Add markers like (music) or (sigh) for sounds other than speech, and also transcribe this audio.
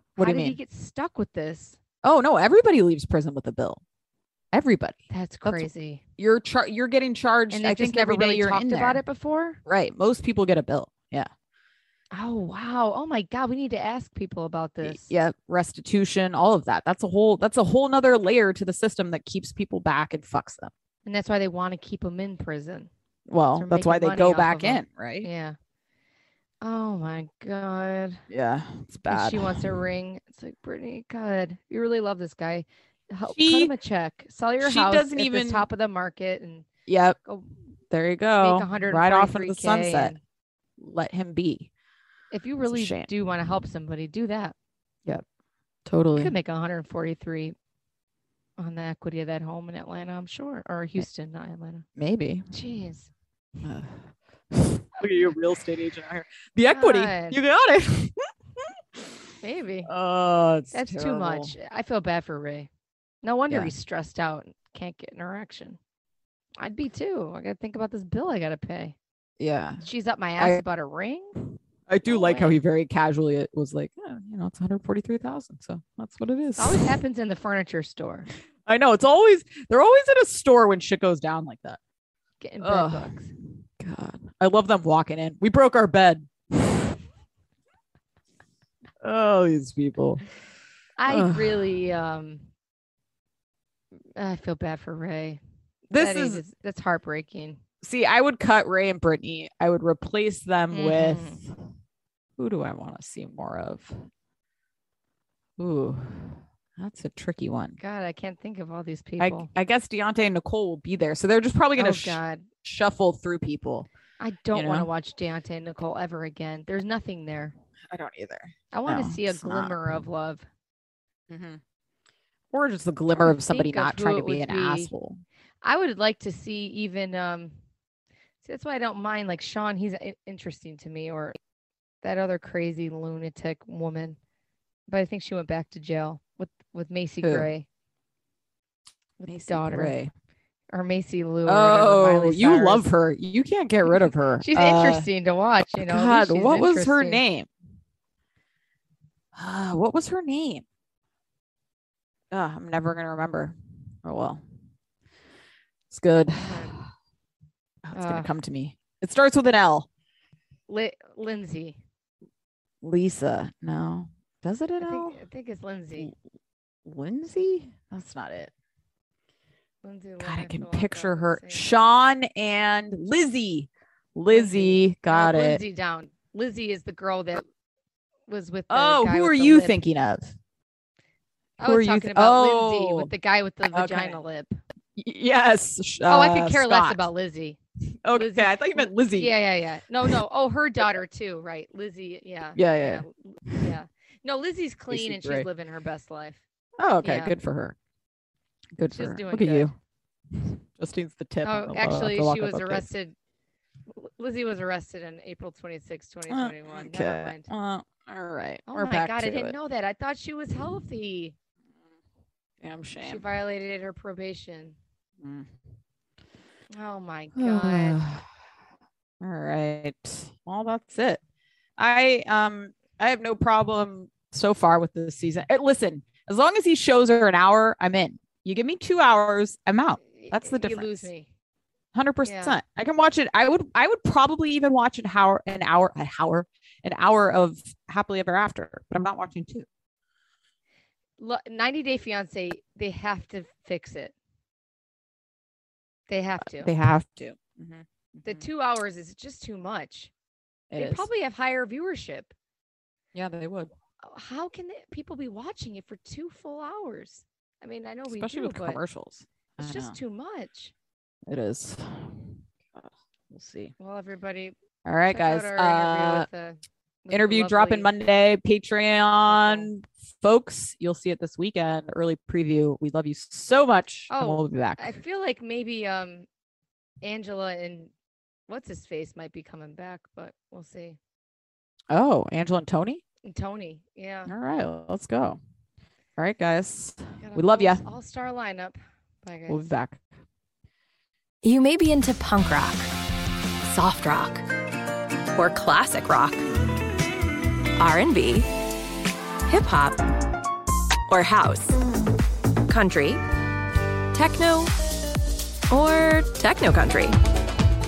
do you did mean? he get stuck with this? oh, no. Everybody leaves prison with a bill. Everybody. That's That's- crazy. You're char- you're getting charged. and they I just think never every day really you're talked in about there. it before. Right. Most people get a bill. Yeah. Oh wow! Oh my God! We need to ask people about Y- this. Yeah. Restitution, all of that. That's a whole that's a whole nother layer to the system that keeps people back and fucks them. and that's why they want to keep them in prison. Well, They're that's why making they go money off back of 'em. in, right? Yeah. Oh my God! Yeah. It's And bad. she wants a ring. It's like Brittany. God, you really love this guy. Help, cut She- him a check. Sell your she house doesn't at even- the top of the market and Yep. go There you make go. make hundred Oh, Right off into the sunset. Let him be. If you It's a really shame. do want to help somebody, do that. You Totally. could make 143 on the equity of that home in Atlanta, I'm sure, or Houston, not Atlanta. Maybe. (sighs) Jeez. Look at your real estate agent out here. The equity. God. You got (laughs) it. Maybe. oh, it's That's too terrible. much. I feel bad for Ray. No wonder Yeah. he's stressed out and can't get an erection. I'd be too. I got to think about this bill I got to pay. Yeah. She's up my I- ass about a ring. I do No like how way. he very casually it was like, yeah, you know, it's 143,000. So that's what it is. It always (laughs) happens in the furniture store. I know. It's always, they're always at a store when shit goes down like that. Getting bed Ugh. bugs. God. I love them walking in. We broke (laughs) our bed. oh, these people. I Ugh. really um I feel bad for Ray. This That is that's heartbreaking. see, I would cut Ray and Brittany. I would replace them Mm-hmm. with who do I want to see more of? Ooh, that's a tricky one. God, I can't think of all these I, people. I guess Deontay and Nicole will be there. So they're just probably gonna oh sh- God, shuffle through people. I don't want know? to watch Deontay and Nicole ever again. There's nothing there. I don't either. I want No, to see a it's not. glimmer of love. Or just the glimmer of somebody Mm-hmm. think of not who trying it to be an would be. asshole. I would like to see even um see, that's why I don't mind like Sean, he's i- interesting to me or that other crazy lunatic woman. But I think she went back to jail with with Macy Who? Gray. With Macy daughter Gray. or Macy Lou. or whatever, Oh, Miley you love Cyrus. her. You can't get rid of her. She's Uh, interesting to watch, you know. at least God, she's what was her interesting. name? Uh, what was her name? Uh, I'm never gonna remember. Oh well, it's good. (sighs) Um, Oh, it's Uh, gonna come to me. It starts with an L. Li- Lindsay. Lisa. No, does it I an L? think, I think it's Lindsay. Lindsay? That's not it. Lindsay God, I Lohan, can Philip picture Roth, her. same. Sean and Lizzie. Lindsay. Lizzie, got Mark it. Lindsay down. Lizzie is the girl that was with. The Oh, guy who with are the you lip. thinking of? I who are was you talking th- about Lindsay Oh. with the guy with the Okay. vagina lip. Y- Yes. sh- Oh, I uh, could care less Scott. about Lizzie. Okay, Lizzie. I thought you meant Lizzie. Yeah, yeah, yeah. No, (laughs) no. Oh, her daughter too, right? Lizzie. Yeah. Yeah, yeah, Yeah. yeah. No, Lizzie's clean Lizzie and Gray. she's living her best life. Oh, okay. Yeah. Good for her. Good for She's her. doing Look at good. you. Justine's the tip. on Oh, the- uh, actually, the she walk-up was update. arrested. L- Lizzie was arrested on April 26, Uh, 2021. Never Okay. mind. Uh, all right. Oh We're my back God, to I didn't it. know that. I thought she was healthy. Damn She shame. violated her probation. Mm. Oh (sighs) my God. All right. Well, that's it. I um I have no problem so far with this season. Eh, listen, as long as he shows her an hour, I'm in. You give me two hours, I'm out. that's the Y- You difference. lose me. Hundred percent. I can watch it. I would. I would probably even watch an hour, an hour, an hour, an hour of Happily Ever After. But I'm not watching two. Lo- 90 Day Fiance, they have to fix it. They have to. Uh, They have to. the two hours is just too much. Mm-hmm. It they is. probably have higher viewership. Oh, Yeah, they would. How can the, people be watching it for two full hours? I mean, I know Especially we with do, but commercials. it's I just know. too much. It is. God, (sighs) We'll see. Well, everybody, All right, check out guys. our Uh, interview, with the, with the interview dropping lovely- Monday. Patreon folks, you'll see it this weekend. Early preview. We love you so much. and Oh, we'll be back. I feel like maybe um, Angela and what's his face might be coming back, but we'll see. oh, Angela and Tony. And Tony, yeah, All right, let's go. All right, guys. got a We love full ya. s- All-star lineup. Bye guys. We'll be back. You may be into punk rock, soft rock, or classic rock, R&B, hip hop, or house, country, techno, or techno country.